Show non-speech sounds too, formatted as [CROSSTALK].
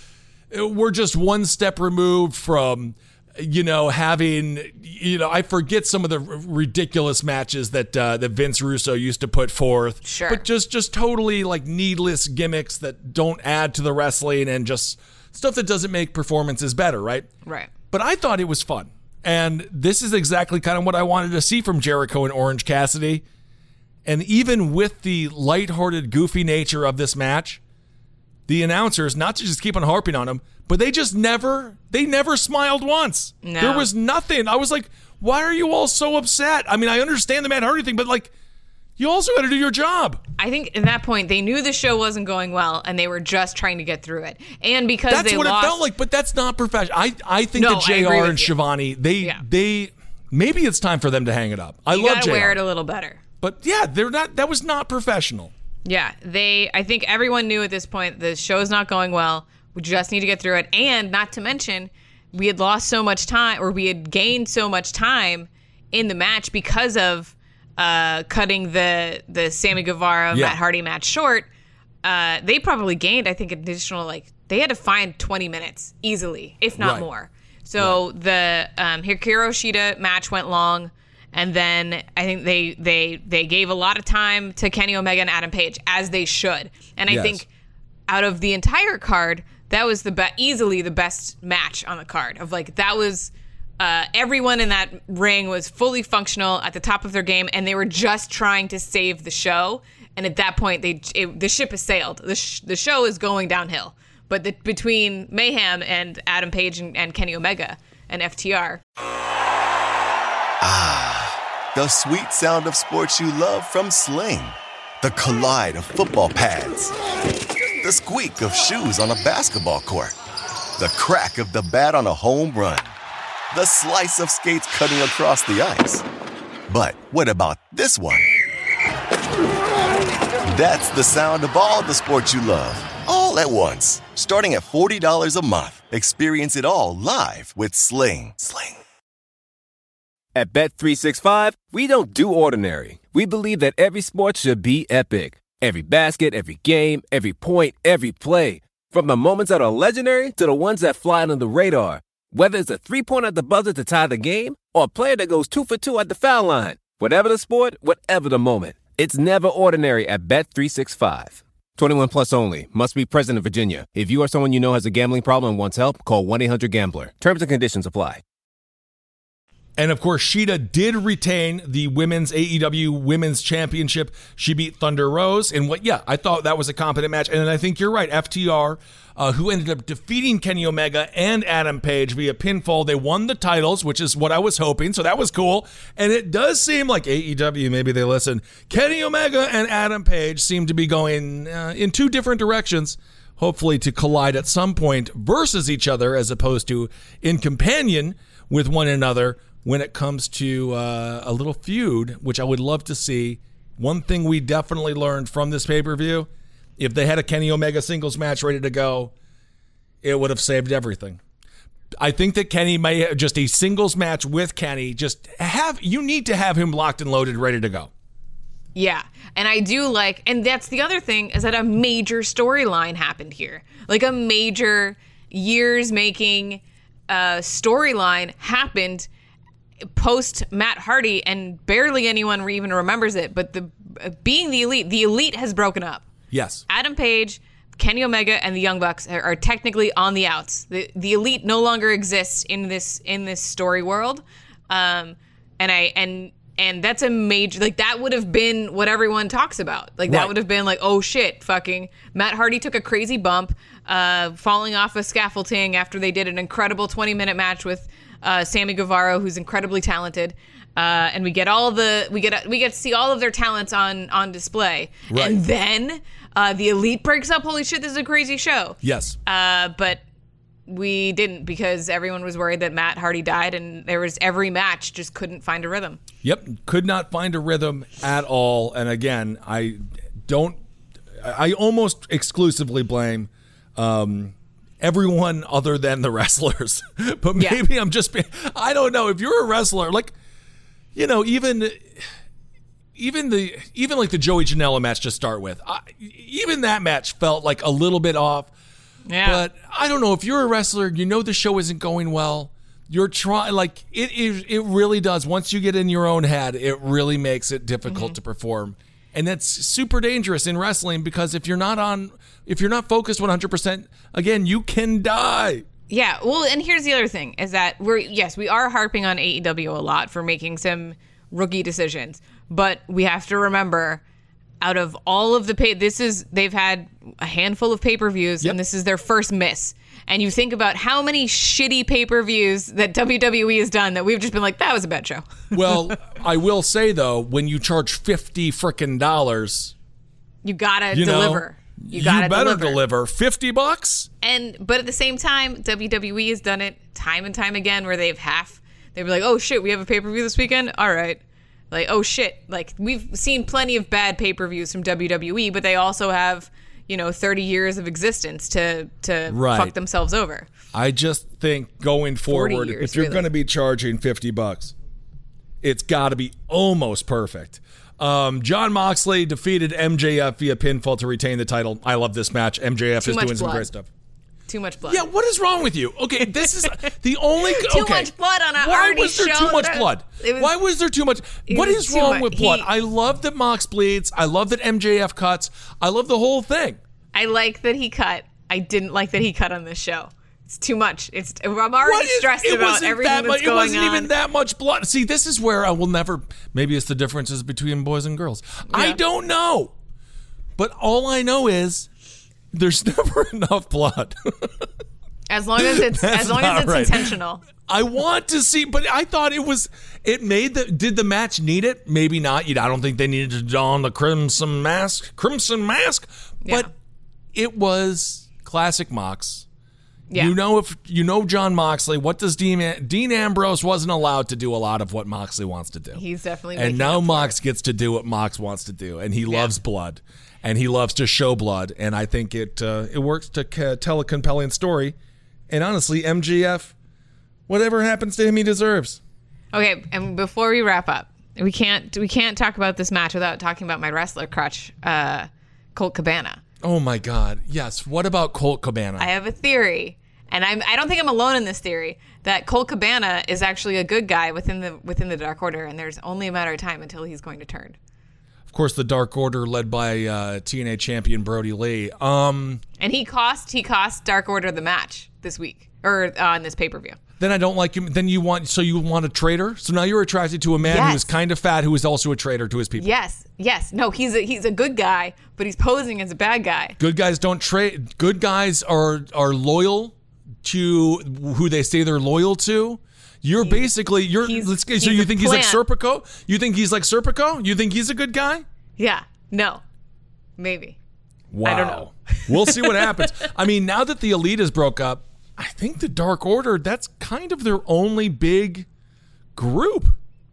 we're just one step removed from. You know, having you know, I forget some of the r- ridiculous matches that uh, that Vince Russo used to put forth. Sure. but just just totally like needless gimmicks that don't add to the wrestling and just stuff that doesn't make performances better, right? right. But I thought it was fun. And this is exactly kind of what I wanted to see from Jericho and Orange Cassidy. And even with the lighthearted, goofy nature of this match, the announcers, not to just keep on harping on them, but they just never, they never smiled once. No. There was nothing. I was like, why are you all so upset? I mean, I understand the Matt Hardy thing, but like, you also got to do your job. I think at that point they knew the show wasn't going well and they were just trying to get through it. And because That's they what lost, it felt like, but that's not professional. I, I think No, that JR and. Schiavone, they, Yeah. they, maybe it's time for them to hang it up. I you love gotta JR. wear it a little better. But yeah, they're not. That was not professional. Yeah, they. I think everyone knew at this point the show's not going well. We just need to get through it, and not to mention, we had lost so much time, or we had gained so much time in the match because of uh, cutting the the Sammy Guevara Yeah. Matt Hardy match short. Uh, they probably gained, I think, additional like they had to find 20 minutes easily, if not Right. more. So the um, Hikaru Shida match went long, and then I think they they they gave a lot of time to Kenny Omega and Adam Page as they should. And I Yes. think out of the entire card, that was the be- easily the best match on the card. Of like that was. Uh, everyone in that ring was fully functional at the top of their game, and they were just trying to save the show. And at that point, they it, the ship has sailed. The, sh- the show is going downhill. But the, between Mayhem and Adam Page and, and Kenny Omega and FTR, The sweet sound of sports you love from Sling. The collide of football pads. The squeak of shoes on a basketball court. The crack of the bat on a home run. The slice of skates cutting across the ice. But what about this one? That's the sound of all the sports you love, all at once. Starting at $40 a month. Experience it all live with Sling. Sling. At Bet365, we don't do ordinary. We believe that every sport should be epic. Every basket, every game, every point, every play. From the moments that are legendary to the ones that fly under the radar. Whether it's a three pointer at the buzzer to tie the game or a player that goes two for two at the foul line. Whatever the sport, whatever the moment. It's never ordinary at Bet365. 21 plus only. Must be present in Virginia. If you or someone you know has a gambling problem and wants help, call 1 800 Gambler. Terms and conditions apply. And of course, Shida did retain the women's AEW Women's Championship. She beat Thunder Rosa And what, yeah, I thought that was a competent match. And I think you're right. FTR, uh, who ended up defeating Kenny Omega and Adam Page via pinfall, they won the titles, which is what I was hoping. So that was cool. And it does seem like AEW, maybe they listen. Kenny Omega and Adam Page seem to be going uh, in two different directions hopefully to collide at some point versus each other as opposed to in companion with one another when it comes to uh, a little feud, which I would love to see. One thing we definitely learned from this pay per view if they had a Kenny Omega singles match ready to go, it would have saved everything. I think that Kenny may just a singles match with Kenny, just have you need to have him locked and loaded, ready to go. Yeah. And I do like, and that's the other thing is that a major storyline happened here. Like a major years making uh, storyline happened. Post Matt Hardy, and barely anyone even remembers it. But the being the elite, the elite has broken up. Yes. Adam Page, Kenny Omega, and the Young Bucks are, are technically on the outs. The the elite no longer exists in this in this story world. Um, and I and and that's a major like that would have been what everyone talks about. Like that Right. would have been like, oh shit, fucking Matt Hardy took a crazy bump, uh, falling off a scaffolding after they did an incredible 20 minute match with uh, Sammy Guevara, who's incredibly talented. Uh, and we get all the we get we get to see all of their talents on on display, Right. and then uh, the elite breaks up. Holy shit, this is a crazy show. Yes. Uh, but we didn't because everyone was worried that Matt Hardy died, and there was every match just couldn't find a rhythm. Yep, could not find a rhythm at all. And again, I don't. I almost exclusively blame um, everyone other than the [LAUGHS] wrestlers. [LAUGHS] but Yeah. maybe I'm just. being- I don't know if you're a wrestler, like you know, even even the even like the Joey Janela match to start with. I, even that match felt like a little bit off. Yeah. But I don't know if you're a wrestler, you know the show isn't going well. You're trying like it, it. It really does. Once you get in your own head, it really makes it difficult Mm-hmm. to perform, and that's super dangerous in wrestling because if you're not on, if you're not focused 100, percent again, you can die. Yeah, well, and here's the other thing is that we're yes, we are harping on AEW a lot for making some rookie decisions, but we have to remember out of all of the pay this is they've had a handful of pay-per-views Yep. and this is their first miss. And you think about how many shitty pay-per-views that WWE has done that we've just been like that was a bad show. [LAUGHS] Well, I will say though, when you charge fifty freaking dollars, You got to you deliver. know, You got to you better deliver. deliver fifty bucks. And but at the same time, WWE has done it time and time again where they've half they'd be like, "Oh shit, we have a pay-per-view this weekend." All right. Like, "Oh shit." Like we've seen plenty of bad pay-per-views from WWE, but they also have, you know, 30 years of existence to to Right. fuck themselves over. I just think going forward, years, if you're really. going to be charging 50 bucks, it's got to be almost perfect. Um, Jon Moxley defeated MJF via pinfall to retain the title. I love this match. MJF Too is doing some great stuff. Too much blood. Yeah, what is wrong with you? Okay, this is [LAUGHS] the only Too okay. much blood on a Why already was there too much blood? was- Why was there too much? What is wrong much. with blood? He- I love that Mox bleeds. I love that MJF cuts. I love the whole thing. I like that he cut. I didn't like that he cut on this show. It's too much. It's I'm already is- stressed about everything that that's going It wasn't on. even that much blood. See, this is where I will never. Maybe it's the differences between boys and girls. I don't know, but all I know is there's [LAUGHS] never enough blood. As long as it's That's as long as it's right. intentional. I want to see, but I thought it was. It made the. Did the match need it? Maybe not. You- I don't think they needed to don the crimson mask. Crimson mask, Yeah. but it was classic Mox. Yeah. You know, if you know Jon Moxley, what does Dean Dean Ambrose wasn't allowed to do a lot of what Moxley wants to do. He's definitely and now Mox gets to do what Mox wants to do, and he loves blood, and he loves to show blood, and I think it uh, it works to ca- tell a compelling story. And honestly, MJF, whatever happens to him, he deserves. Okay, and before we wrap up, we can't we can't talk about this match without talking about my wrestler crutch, uh, Colt Cabana. Oh my God, yes. What about Colt Cabana? I have a theory, and I'm I don't think I'm alone in this theory that Colt Cabana is actually a good guy within the within the Dark Order, and there's only a matter of time until he's going to turn. Of course, the Dark Order, led by uh, TNA champion Brody Lee. Um, And he cost he cost Dark Order the match this week or uh, on this pay per view. then I don't like him. Then you want so you want a traitor. So now you're attracted to a man who Yes. is kind of fat, who is also a traitor to his people. Yes, yes, no, he's a he's a good guy, but he's posing as a bad guy. Good guys don't trade. Good guys are are loyal to who they say they're loyal to. You're basically you're. Let's, so you think he's like. Serpico? You think he's like Serpico? You think he's a good guy? Yeah, no, maybe. Wow. don't know. [LAUGHS] we'll see what happens. I mean, now that the elite is broke up, I think the Dark Order that's kind of their only big group.